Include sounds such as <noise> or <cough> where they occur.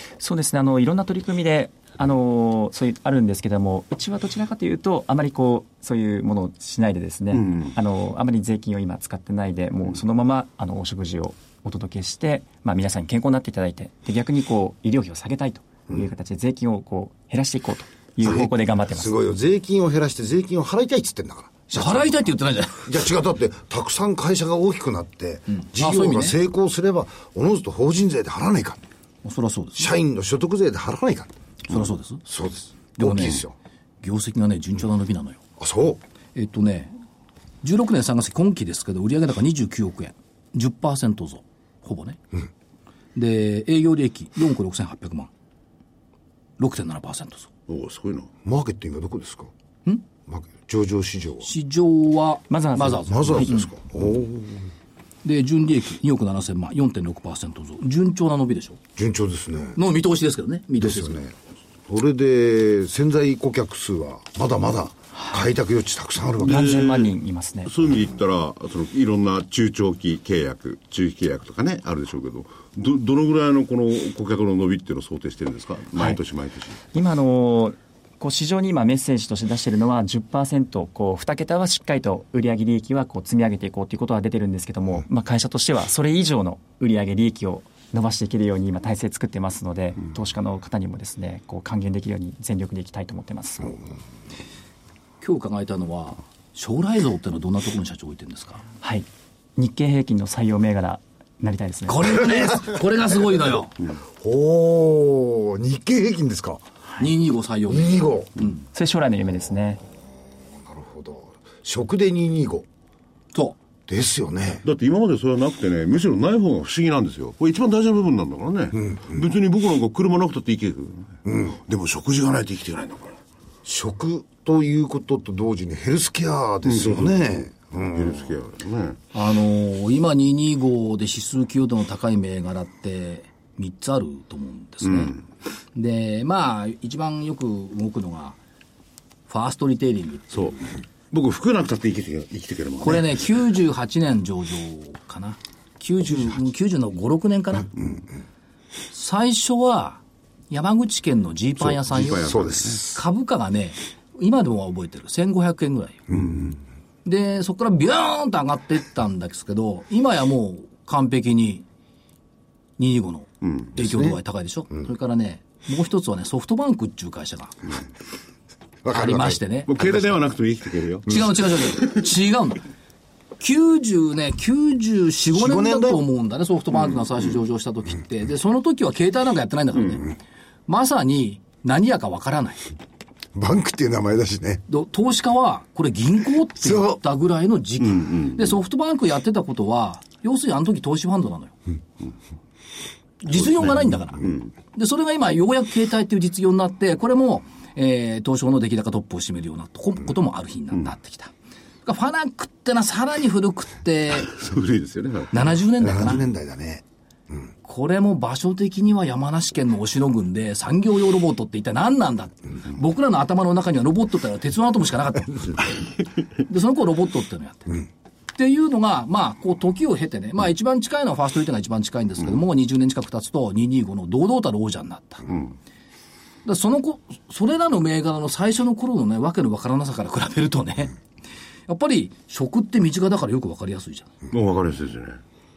そうですねあのいろんな取り組みであのそういうあるんですけどもうちはどちらかというとあまりこうそういうものをしないでですね、あのあまり税金を今使ってないでもうそのままあのお食事をお届けして、まあ、皆さんに健康になっていただいてで逆にこう医療費を下げたいという形で税金をこう減らしていこうという方向で頑張ってますすごいよ。税金を減らして税金を払いたいっつってんだから。払いたいって言って <laughs> ないじゃん。じゃあ違う、だって、たくさん会社が大きくなって、事あそういう意業味がね成功すれば、おのずと法人税で払わないか。そりゃそうです。社員の所得税で払わないか。そりゃそうです。そうです。も大きねいですよ。業績がね、順調な伸びなのよ。あ、そう。えっとね、16年3月期今期ですけど、売上高29億円。10%増。ほぼね。で、営業利益4億6800万。6.7%増。おおすごいなマーケット今どこですかマーケ上場市場は。市場は、マザーズマザーズですか、おおで、純利益2億7000万。4.6%増。順調な伸びでしょ。順調ですね。の見通しですけどね。見通しですけどねそれで、潜在顧客数は、まだまだ開拓余地たくさんあるわけです。何千万人いますねそういう意味で言ったらそのいろんな中長期契約中期契約とかねあるでしょうけどどどのぐらいのこの顧客の伸びっていうのを想定してるんですか毎年毎年、今あのこう市場に今メッセージとして出しているのは10%こう2桁はしっかりと売上利益はこう積み上げていこうということは出てるんですけども、まあ、会社としてはそれ以上の売上利益を伸ばしていけるように今体制作ってますので、投資家の方にもですねこう還元できるように全力でいきたいと思ってます、今日伺えたのは将来像ってのはどんなところに社長置いてるんですかはい日経平均の採用銘柄になりたいですねこれがねこれがすごいのよおお日経平均ですか225採用ね225、それ将来の夢ですねなるほど食で225そですよねだって今までそれはなくてね、むしろない方が不思議なんですよ。これ一番大事な部分なんだからね。別に僕なんか車なくたって生きていく、でも食事がないと生きていけないんだから。食ということと同時にヘルスケアですよね、ヘルスケアですね。うあのー今225で指数級度の高い銘柄って3つあると思うんですね、でまあ一番よく動くのがファーストリテイリングってそう。僕服なくたって生きていけ生きていけるもんね。これね、98年上場かな。90、90の5、6年かな。最初は、山口県のジーパン屋さんよ。そうです株価がね、今でも覚えてる。1500円ぐらい。で、そこからビューンと上がっていったんですけど、今やもう完璧に225の影響度が高いでしょ。それからね、もう一つはね、ソフトバンクっていう会社があわかりりままししててね。もう携帯電話なくても生きていけるよ。違う違う違う違う。違うの。90ね、94、5 4年年だだとよ思うんだね、ソフトバンクが最初上場した時って。で、その時は携帯なんかやってないんだからね。まさに何やかわからない。バンクっていう名前だしねど投資家は、これ銀行って言ったぐらいの時期。で、ソフトバンクやってたことは、要するにあの時投資ファンドなのよ。実用がないんだから。で、それが今、ようやく携帯っていう実用になって、これも、えー、東証の出来高トップを占めるようなとここともある日にななってきた。ファナックってのはさらに古く <laughs> って、古いですよね。 70年代かな70。年代だねこれも場所的には山梨県の忍野郡で産業用ロボットって一体何なんだ僕らの頭の中にはロボットってのは鉄腕アトムしかなかった。で、その子ロボットっていうのをやって。っていうのが、まあ、こう、時を経てね、まあ、一番近いのはファーストリートが一番近いんですけども、20年近く経つと、225の堂々たる王者になった。だその子、それらの銘柄の最初の頃のね、わけのわからなさから比べるとね、やっぱり、食って身近だからよくわかりやすいじゃん。もう分かりやすいですよね。